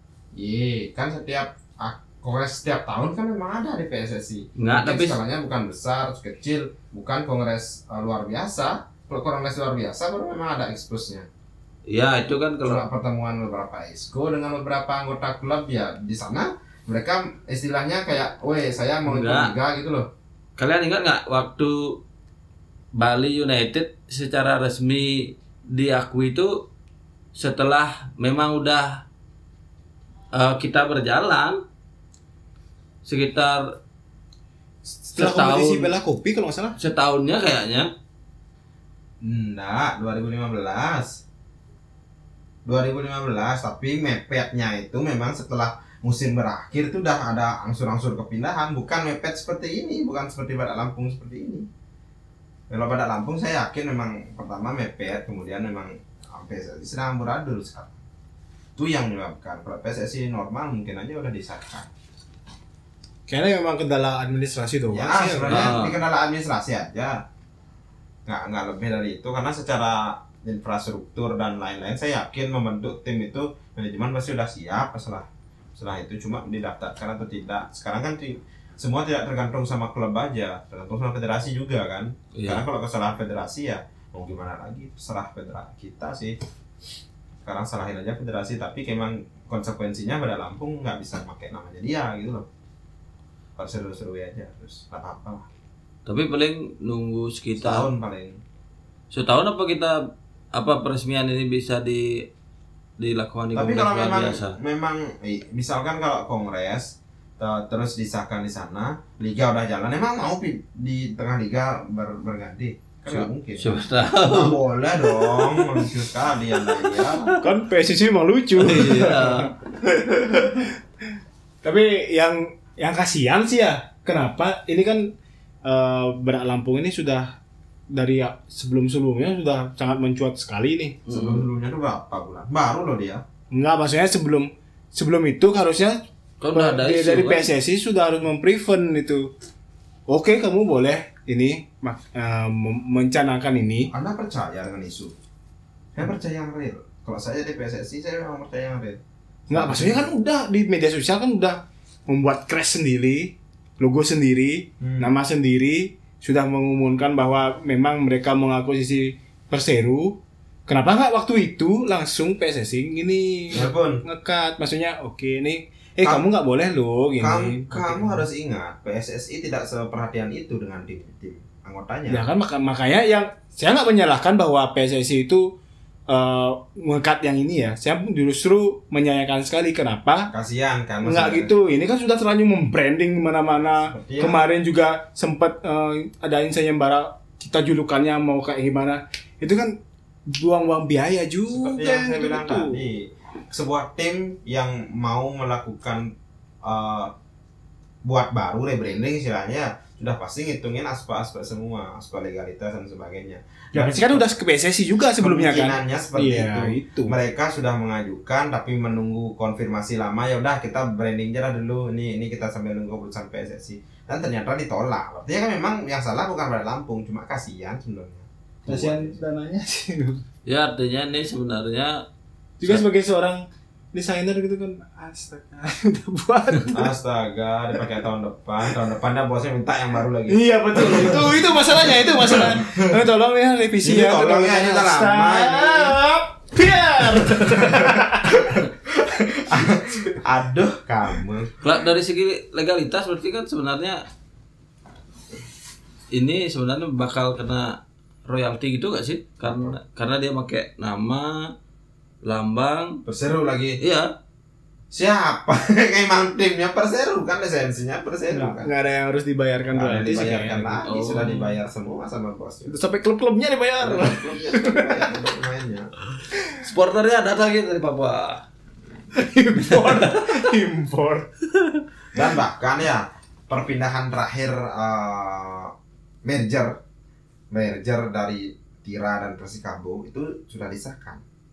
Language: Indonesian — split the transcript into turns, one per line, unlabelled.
iya kan setiap ah, kongres setiap tahun kan memang ada di PSSI.
nggak
Mungkin
Nah, tapi
skalanya bukan besar, terus kecil, bukan kongres eh, luar biasa. Kalau kongres luar biasa baru memang ada eksplusnya.
ya itu kan kalau
Kalau pertemuan beberapa esko dengan beberapa anggota klub ya di sana mereka istilahnya kayak, weh saya mau ikut
Nggak.
liga gitu loh.
Kalian ingat nggak waktu Bali United secara resmi diakui itu setelah memang udah eh, kita berjalan sekitar
Setelah
Setahun.
kompetisi bela kopi kalau nggak salah.
setahunnya kayaknya
Enggak, 2015. 2015, tapi mepetnya itu memang setelah musim berakhir itu udah ada angsur-angsur kepindahan, bukan mepet seperti ini, bukan seperti Badak Lampung seperti ini. Kalau Badak Lampung saya yakin memang pertama mepet, kemudian memang PSSI sedang amburadul sekarang. Itu yang menyebabkan kalau PSSI normal mungkin aja udah disahkan.
Kayaknya memang kendala administrasi tuh.
Ya,
Pak. Sih,
sebenarnya
Ah.
ini kendala administrasi aja. Nggak, nggak lebih dari itu karena secara infrastruktur dan lain-lain saya yakin membentuk tim itu manajemen pasti sudah siap setelah setelah itu cuma didaftarkan atau tidak sekarang kan ti- semua tidak tergantung sama klub aja tergantung sama federasi juga kan
Iya.
karena kalau kesalahan federasi ya mau gimana lagi terserah federasi kita sih sekarang salahin aja federasi tapi memang konsekuensinya pada Lampung nggak bisa pakai namanya dia gitu loh harus seru-seru aja terus nggak apa-apa lah
tapi paling nunggu sekitar
tahun paling
setahun apa kita apa peresmian ini bisa di dilakukan di
tapi
kongres
kalau
luar
memang
biasa
memang i- misalkan kalau kongres te- terus disahkan di sana liga udah jalan emang mau pi- di tengah liga ber- berganti kan nggak mungkin
siapa tahu
nggak boleh dong lucu sekali anda ya
Kan PSSI memang lucu.
Iya.
Tapi yang yang kasihan sih ya, kenapa ini kan eh, Badak Lampung ini sudah dari ya- sebelum-sebelumnya sudah sangat mencuat sekali nih.
sebelumnya tuh berapa bulan baru loh dia
Enggak, maksudnya sebelum sebelum itu harusnya
Kan
Iya,
udah ada
dari,
isu,
dari
kan?
PSSI sudah harus memprevent itu. Oke, kamu boleh ini mak- eh, mem- mencanangkan ini.
Anda percaya dengan isu? Saya percaya yang real. Kalau saya di PSSI, saya memang percaya yang real.
Enggak, maksudnya kan udah di media sosial kan udah membuat crash sendiri, logo sendiri,
Hmm.
nama sendiri, sudah mengumumkan bahwa memang mereka mengakuisisi Perseru. Kenapa nggak waktu itu langsung PSSI gini
Walaupun
ngekat? Maksudnya oke nih, eh
Kam-
kamu nggak boleh loh gini.
kamu, kamu harus ingat, PSSI tidak seperhatian itu dengan tim-tim
Ya
anggotanya.
kan maka- makanya yang saya nggak menyalahkan bahwa PSSI itu eh ngekat yang ini ya. Saya justru menyayangkan sekali kenapa
Kasihan kan?
Enggak
maksudnya.
gitu, ini kan sudah terlanjur membranding di mana-mana.
Seperti yang-
Kemarin juga sempat eh, ada yang bara kita julukannya mau kayak gimana. Itu kan buang-buang biaya juga.
Seperti yang saya
gitu-gitu.
bilang tadi, sebuah tim yang mau melakukan eh, buat baru rebranding istilahnya sudah pasti ngitungin aspek-aspek semua aspek legalitas dan sebagainya
Ya,
Nah,
Messi kan udah ke PSSI juga sebelumnya kan.
Kemungkinannya seperti
Iya,
itu
itu.
mereka sudah mengajukan tapi menunggu konfirmasi lama ya udah kita branding aja lah dulu ini ini kita sambil nunggu keputusan PSSI dan ternyata ditolak artinya kan memang yang salah bukan pada Lampung cuma kasihan sebenarnya
Kasihan dananya sih.
Ya artinya ini sebenarnya
Juga sebagai seorang desainer gitu kan astaga udah buat.
astaga dipakai tahun depan tahun depan dah bosnya minta yang baru lagi
Iya betul. itu itu masalahnya itu masalah. Eh, tolong ya revisi
Ini
ya.
tolong ya, ini udah lama ini.
Stop. Biar.
aduh kamu
Kalau dari segi legalitas berarti kan sebenarnya ini sebenarnya bakal kena royalti gitu gak sih? Karena karena dia pakai nama, lambang,
berseru lagi
iya.
siapa emang timnya perseru kan lisensinya perseru kan
Enggak ada yang harus Iya. Kan dibayarkan
Nggak ada
berarti sih
dibayarkan
kayaknya.
lagi
Oh.
sudah dibayar semua sama bosnya
Terus Sampai klub-klubnya dibayar.
Mainnya.
Supporternya datang gitu dari Papua.
Impor. Impor.
Dan bahkan ya perpindahan terakhir eh, merger merger dari Tira dan Persikabo itu sudah disahkan.